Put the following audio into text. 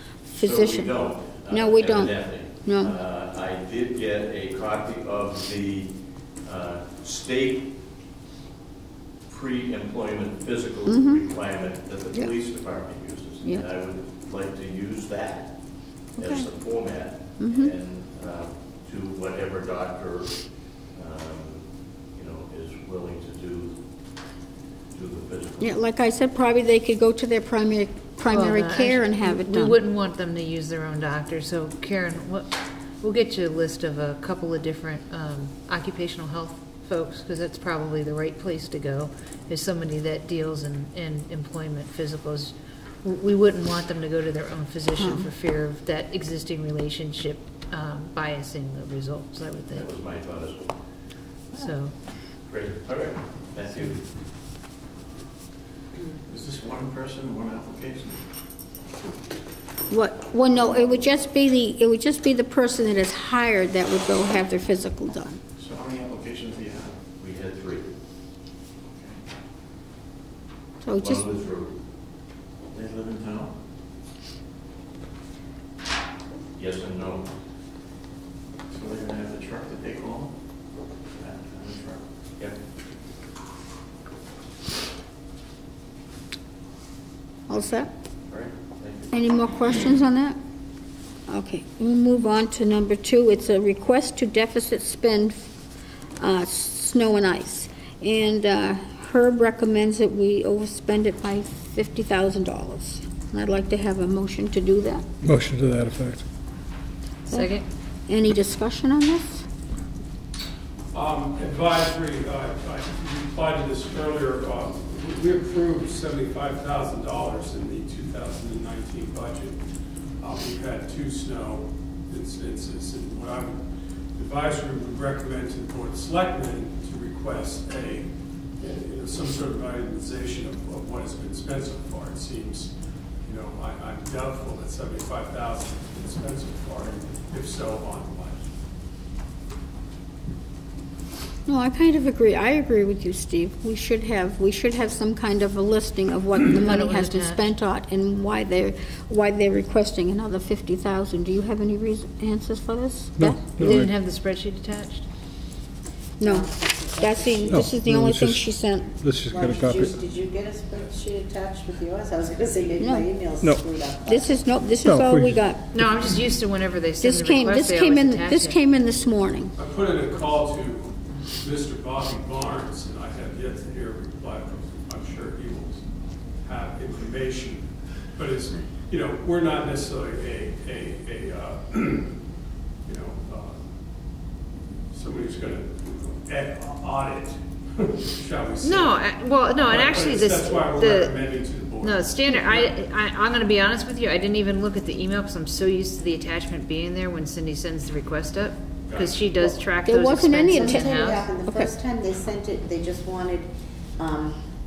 physician. So we don't. uh, No, we don't. evidently. No. Uh, I did get a copy of the uh, state pre-employment physical requirement that the Mm-hmm. Yeah. police department uses. Yeah. And I would like to use that as Okay. Mm-hmm. the format and uh, to whatever doctor, um, you know, is willing to do, do the physical. Yeah, like I said, probably they could go to their primary, primary Well, no, care and actually, have it We done. wouldn't want them to use their own doctor, so Karen, what, we'll get you a list of a couple of different um, occupational health folks, because that's probably the right place to go, is somebody that deals in, in employment physicals. W- We wouldn't want them to go to their own physician for fear of that existing relationship um, biasing the results, I would That think, was my thought as well. so. Great, all right, thank you. Is this one person, one application? What, well, no, it would just be the, it would just be the person that is hired that would go have their physical done. So how many applications do you have? We had three. So just, One withdrew. They live in town? Yes and no. So they're gonna have the truck that they call? That kind of truck. Yep. all set? All right, thank you. Any more questions on that? Okay, we'll move on to number two. It's a request to deficit spend uh, snow and ice. And uh, Herb recommends that we overspend it by $50,000. And I'd like to have a motion to do that. Motion to that effect. Second? Any discussion on this? Um, Advisory, uh, I replied to this earlier, uh, we approved seventy-five thousand dollars in the two thousand and nineteen budget. Uh, We've had two snow instances, and what I would, advisory would recommend to the board of selectmen to request a, you know, some sort of itemization of of what has been spent so far. It seems, you know, I- I'm doubtful that seventy-five thousand has been spent so far, if so, on what? No, I kind of agree. I agree with you, Steve. We should have, we should have some kind of a listing of what the money it was has been attached. spent on and why they're, why they're requesting another 50,000. Do you have any reason, answers for this? No, Beth? You no, didn't I- have the spreadsheet attached? No, that's the, this is the No, only it's thing just- she sent. let's just Well, get a did you- copy. Did you get a spreadsheet attached with yours? I was gonna say, maybe my No. email's No. screwed up. This is, no, this is No, all we we got. just- No, I'm just used to whenever they send This the came, request, this they came always in, attach this it. came in this morning. I put in a call to Mr. Bobby Barnes, and I have yet to hear a reply from him. I'm sure he will have information, but it's, you know, we're not necessarily a, a, a, uh, you know, uh, somebody who's gonna ed- audit, shall we say. No, I- well, no, and But actually, it's- this, That's why we're the, recommending to the board. no, standard, I, I, I'm gonna be honest with you, I didn't even look at the email, because I'm so used to the attachment being there when Cindy sends the request up, because she does track There those wasn't any expenses atta- Something that in-house. happened, the Okay. first time they sent it, they just wanted, um,